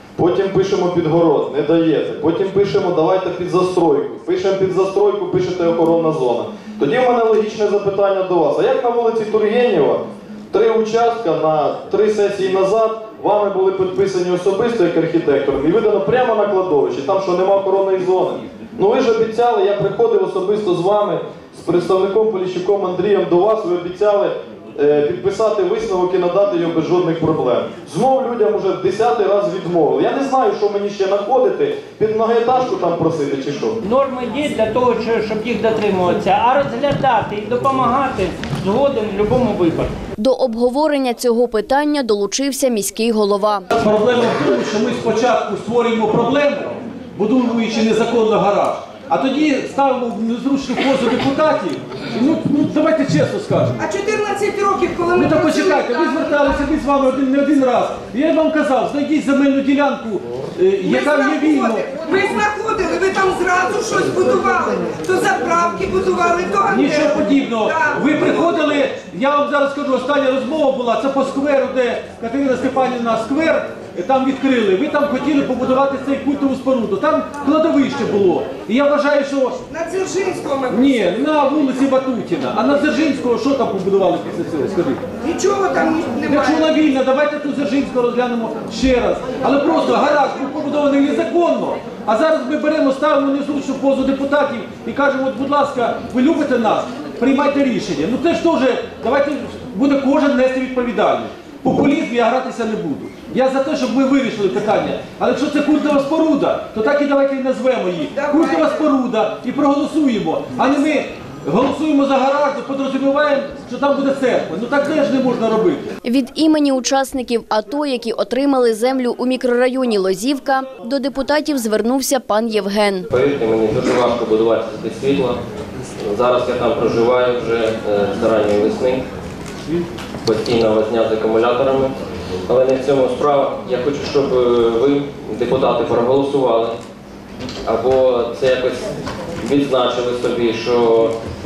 Потім пишемо під город, не даєте. Потім пишемо, давайте під застройку. Пишемо під застройку, пишете охоронна зона. Тоді в мене логічне запитання до вас. А як на вулиці Тургенєва три участка на три сесії назад вами були підписані особисто як архітектором і видано прямо на кладовищі, там що нема охоронної зони. Ну ви ж обіцяли, я приходив особисто з вами, з представником Поліщуком Андрієм до вас, ви обіцяли підписати висновок і надати його без жодних проблем. Знову людям уже десятий раз відмовили. Я не знаю, що мені ще знаходити, під многоетажку там просити чи що. Норми є для того, щоб їх дотримуватися, а розглядати і допомагати згоден в будь-якому випадку. До обговорення цього питання долучився міський голова. Проблема в тому, що ми спочатку створюємо проблему, будуючи незаконно гараж, а тоді ставимо в незручну позу депутатів. Ну, ну давайте чесно скажемо. А 14 років, коли ми Ну так працюємо почекайте, ви там, зверталися ми з вами один не один раз. Я вам казав, знайдіть земельну ділянку, е, ми яка є вільно. знаходили, ми знаходили, ви там зразу щось будували. То заправки будували, то антенни. Нічого подібного. Так. Ви приходили, я вам зараз скажу, остання розмова була, це по скверу, де Катерина Степанівна сквер, там відкрили. Ви там хотіли побудувати цей культову споруду. Там кладовище було. І я вважаю, що На Дзержинського ми ні, на вулиці Батутіна. А на Дзержинського що там побудували після цього? Скажіть. нічого там ні- Якщо вона вільна, давайте ту Дзержинську розглянемо ще раз. Але просто гараж був побудований незаконно. А зараз ми беремо, ставимо незручну позу депутатів і кажемо, от, будь ласка, ви любите нас, приймайте рішення. Ну це ж теж, давайте буде кожен нести відповідальність. Популізм я гратися не буду. Я за те, щоб ми вирішили питання. Але якщо це культова споруда, то так і давайте і назвемо її. Давайте. Культова споруда і проголосуємо. А не ми голосуємо за гараж, подрозуміваємо, що там буде церква. Ну так теж не можна робити. Від імені учасників АТО, які отримали землю у мікрорайоні Лозівка, до депутатів звернувся пан Євген. Повірте мені, дуже важко будуватися без світла. Зараз я там проживаю вже е, з ранньої весни. Постійна возня з акумуляторами. Але не в цьому справа. Я хочу, щоб е, ви, депутати, проголосували. Або це якось відзначили собі, що